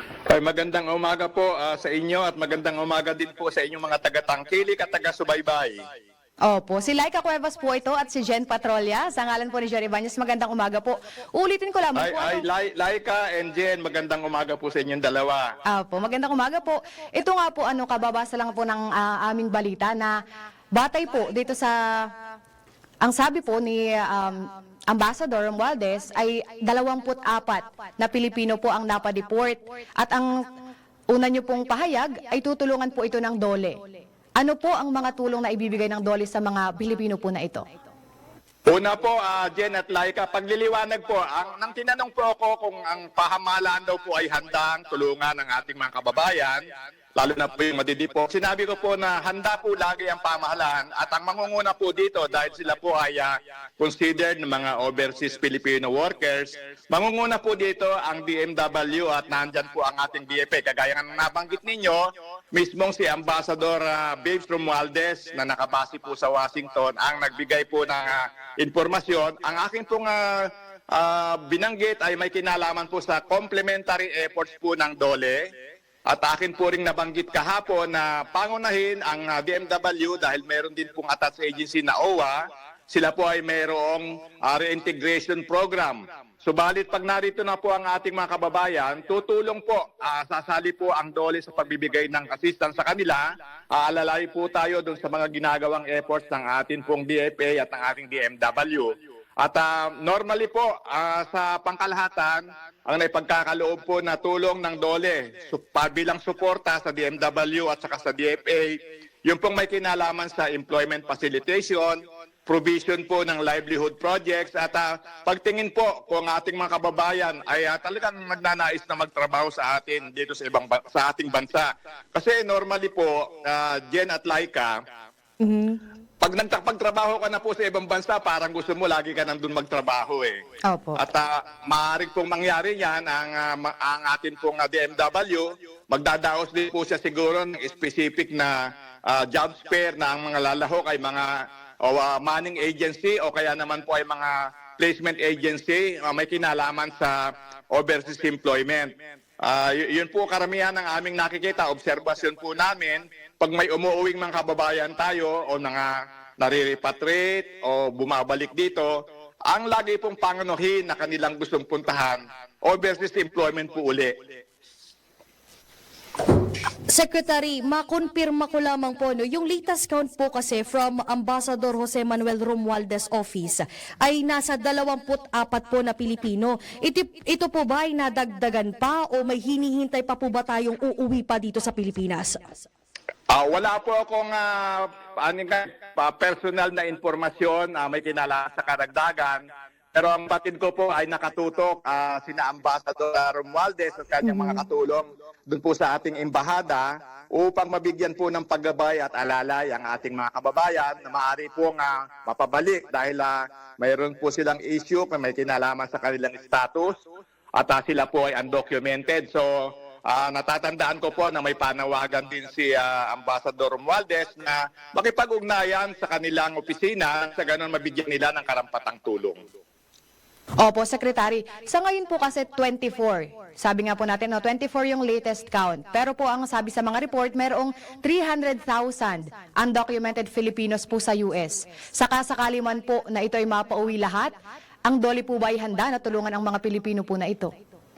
Ay, magandang umaga po ah, sa inyo at magandang umaga din po sa inyong mga taga-tangkilik at taga-subaybay. Opo, si Laika Cuevas po ito at si Jen Patrolia. Sa ngalan po ni Jerry Banyas, magandang umaga po. Ulitin ko lamang Ay, po. ay, ano- Lai- Laika and Jen, magandang umaga po sa inyong dalawa. Apo, magandang umaga po. Ito nga po, ano, kababasa lang po ng ah, aming balita na batay po dito sa, ang sabi po ni um, Ambassador Romualdez ay 24 na Pilipino po ang napadeport. At ang una nyo pong pahayag ay tutulungan po ito ng dole. Ano po ang mga tulong na ibibigay ng dole sa mga Pilipino po na ito? Una po, ah, Jen at Laika, pagliliwanag po, ang, nang tinanong po ako kung ang pahamalaan daw po ay handang tulungan ng ating mga kababayan, lalo na po yung madidipo. Sinabi ko po na handa po lagi ang pamahalaan at ang mangunguna po dito dahil sila po ay ah, considered ng mga overseas Filipino workers, mangunguna po dito ang DMW at nandyan po ang ating DFA. Kagaya ng nabanggit ninyo, mismong si Ambassador uh, Babes Romualdez na nakabase po sa Washington ang nagbigay po ng ah, impormasyon. Ang aking pong ah, ah, binanggit ay may kinalaman po sa complementary efforts po ng DOLE. At akin po ring nabanggit kahapon na pangunahin ang ah, DMW dahil meron din pong attached agency na OWA. Sila po ay mayroong ah, reintegration program. Subalit pag narito na po ang ating mga kababayan, tutulong po, ah, sasali po ang DOLE sa pagbibigay ng assistance sa kanila. Aalalay po tayo dun sa mga ginagawang efforts ng ating pong DFA at ng ating DMW. At ah, normally po, ah, sa pangkalahatan, ang naipagkakaloob po na tulong ng DOLE pa- bilang suporta sa DMW at saka sa DFA, yung pong may kinalaman sa employment facilitation, provision po ng livelihood projects at ah, pagtingin po kung ating mga kababayan ay ah, talagang nagnanais na magtrabaho sa atin dito sa ibang ba- sa ating bansa. Kasi normally po, ah, Jen at Laika, pag nagpagtrabaho ka na po sa ibang bansa, parang gusto mo lagi ka nandun magtrabaho eh. Opo. At uh, maaaring pong mangyari yan, ang, ah, ma- ang atin pong ah, DMW, magdadaos din po siya siguro ng specific na ah, job fair na ang mga lalahok ay mga o, ah, manning agency o kaya naman po ay mga placement agency ah, may kinalaman sa overseas employment. Y- yun po karamihan ng aming nakikita, obserbasyon po namin, pag may umuuwing mga kababayan tayo o mga nare-repatriate o bumabalik dito, ang lagi pong panganuhin na kanilang gustong puntahan, overseas employment po uli. Secretary, makonfirma ko lamang po, no, yung latest count po kasi from Ambassador Jose Manuel Romualdez office ay nasa 24 po na Pilipino. Ito, ito po ba ay nadagdagan pa o may hinihintay pa po ba tayong uuwi pa dito sa Pilipinas? Ah, wala po akong ah, ano pa- personal na impormasyon ah, may kinala sa karagdagan. Pero ang batid ko po ay nakatutok ah, sina Ambassador Romualdez at kanyang mga katulong doon po sa ating embahada upang mabigyan po ng paggabay at alalay ang ating mga kababayan na maaari po nga mapabalik dahil ah, mayroon po silang issue may kinalaman sa kanilang status at ah, sila po ay undocumented. So Ah, natatandaan ko po na may panawagan din si ah, Ambassador Romualdez na makipag-ugnayan sa kanilang opisina sa ganun mabigyan nila ng karampatang tulong. Opo, Secretary. Sa ngayon po kasi 24. Sabi nga po natin, no, 24 yung latest count. Pero po ang sabi sa mga report, merong 300,000 undocumented Filipinos po sa US. Saka sakali man po na ito ay mapauwi lahat, ang doli po ba ay handa na tulungan ang mga Pilipino po na ito?